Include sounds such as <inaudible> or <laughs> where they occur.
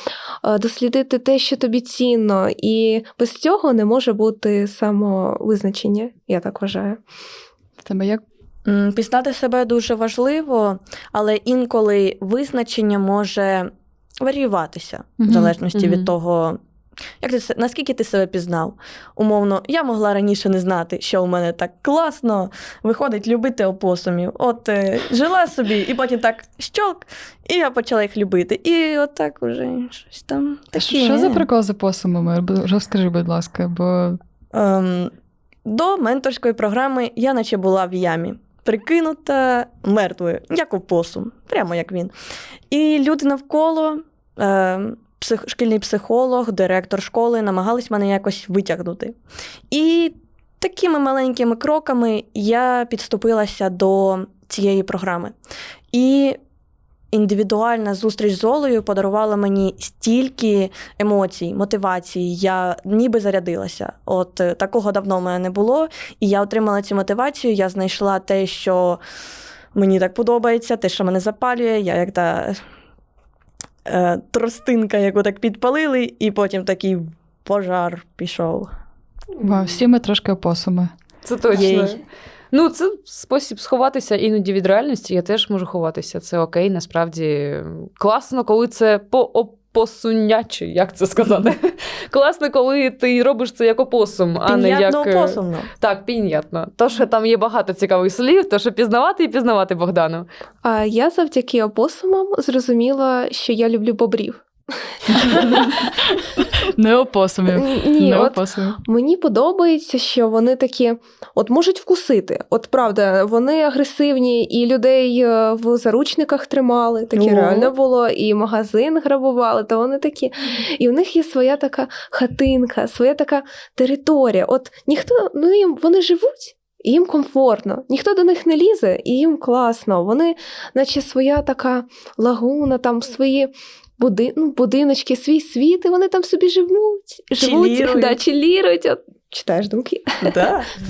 е, дослідити те, що тобі цінно, і без цього не може бути самовизначення, я так вважаю. Тебе як? Пізнати себе дуже важливо, але інколи визначення може варіюватися в залежності від того, як ти, наскільки ти себе пізнав. Умовно, я могла раніше не знати, що у мене так класно виходить любити опосумів. От е, жила собі, і потім так щолк, і я почала їх любити. І отак уже щось там таке. Що за прикол з опосумами? Розкажи, будь ласка, бо Ем, до менторської програми я наче була в ямі. Прикинута мертвою, як опосум, прямо як він. І люди навколо, псих, шкільний психолог, директор школи намагались мене якось витягнути. І такими маленькими кроками я підступилася до цієї програми. І індивідуальна зустріч з Олею подарувала мені стільки емоцій, мотивації. Я ніби зарядилася. От е, такого давно в мене не було. І я отримала цю мотивацію. Я знайшла те, що мені так подобається, те, що мене запалює. Я як та е, тростинка, яку так підпалили, і потім такий пожар пішов. вау, всі ми трошки опосуми. Це точно. Єй. Ну, це спосіб сховатися іноді від реальності. Я теж можу ховатися. Це окей, насправді класно, коли це по опосуняче, як це сказати. <laughs> класно, коли ти робиш це як опосум, а не як. Е, опосумно. Так, пін'ятно. То, що там є багато цікавих слів, то що пізнавати і пізнавати Богдану. А я завдяки опосумам зрозуміла, що я люблю бобрів. Не опосумів. Ні, Не от опосумів. Мені подобається, що вони такі от можуть вкусити. От правда, вони агресивні, і людей е, в заручниках тримали. Таке О. реально було, і магазин грабували. То вони такі. І в них є своя така хатинка, своя така територія. От ніхто ну їм вони живуть. І їм комфортно, ніхто до них не лізе, і їм класно. Вони, наче своя така лагуна, там свої буди, ну, будиночки, свій світ, і вони там собі живуть, живуть, Чилірують. да, чилірують. От, читаєш думки. Да.